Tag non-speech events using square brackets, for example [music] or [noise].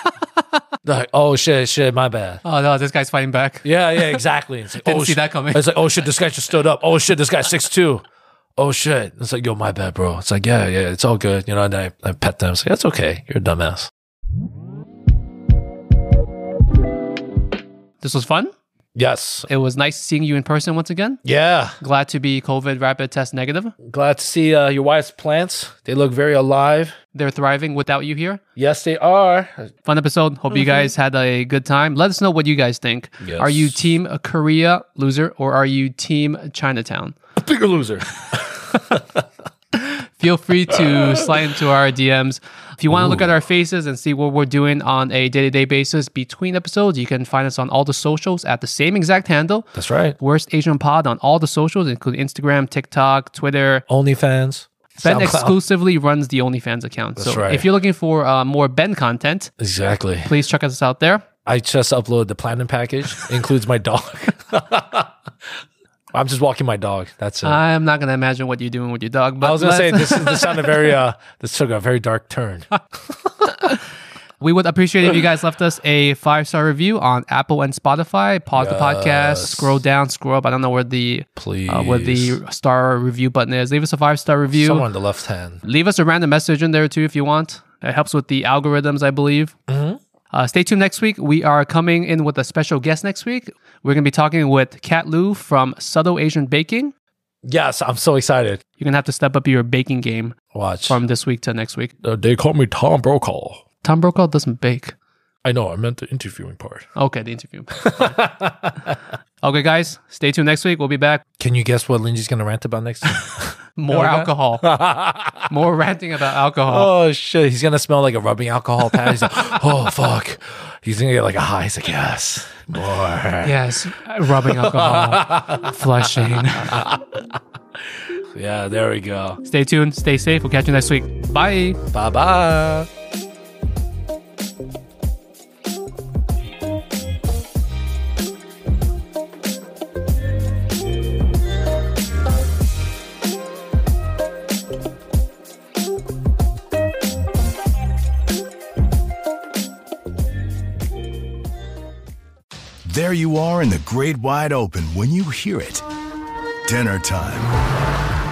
They're like, oh shit, shit, my bad. Oh no, this guy's fighting back. Yeah, yeah, exactly. It's like, Didn't oh, see shit. that coming. It's like, oh shit, this guy just stood up. Oh shit, this guy's 6'2. Oh shit. It's like, yo, my bad, bro. It's like, yeah, yeah, it's all good. You know, and I, I pet them. It's like, that's okay. You're a dumbass. [laughs] This was fun. Yes. It was nice seeing you in person once again. Yeah. Glad to be COVID rapid test negative. Glad to see uh, your wife's plants. They look very alive. They're thriving without you here. Yes, they are. Fun episode. Hope you guys had a good time. Let us know what you guys think. Yes. Are you team Korea loser or are you team Chinatown? Bigger loser. feel free to slide into our DMs. If you want to look at our faces and see what we're doing on a day to day basis between episodes, you can find us on all the socials at the same exact handle. That's right. Worst Asian Pod on all the socials, including Instagram, TikTok, Twitter. OnlyFans. Ben SoundCloud. exclusively runs the OnlyFans account. so right. if you're looking for uh, more Ben content, Exactly. please check us out there. I just uploaded the platinum package. Includes my dog. [laughs] I'm just walking my dog. That's it. I'm not going to imagine what you're doing with your dog, but I was gonna say let's- this is this sounded very uh this took a very dark turn. [laughs] We would appreciate if you guys left us a five star review on Apple and Spotify. Pause the podcast, scroll down, scroll up. I don't know where the Please uh, where the star review button is. Leave us a five star review. someone on the left hand. Leave us a random message in there too if you want. It helps with the algorithms, I believe. Uh, stay tuned next week. We are coming in with a special guest next week. We're going to be talking with Kat Lu from Subtle Asian Baking. Yes, I'm so excited. You're going to have to step up your baking game Watch. from this week to next week. Uh, they call me Tom Brokaw. Tom Brokaw doesn't bake. I know, I meant the interviewing part. Okay, the interview. okay, guys, stay tuned next week. We'll be back. Can you guess what Lindsay's gonna rant about next time? More alcohol. More ranting about alcohol. [laughs] Oh shit, he's gonna smell like a rubbing alcohol pad. He's like, [laughs] oh fuck. He's gonna get like a high. He's like, yes, more. [laughs] Yes, rubbing alcohol, flushing. Yeah, there we go. Stay tuned. Stay safe. We'll catch you next week. Bye. Bye bye. There you are in the great wide open when you hear it. Dinner time.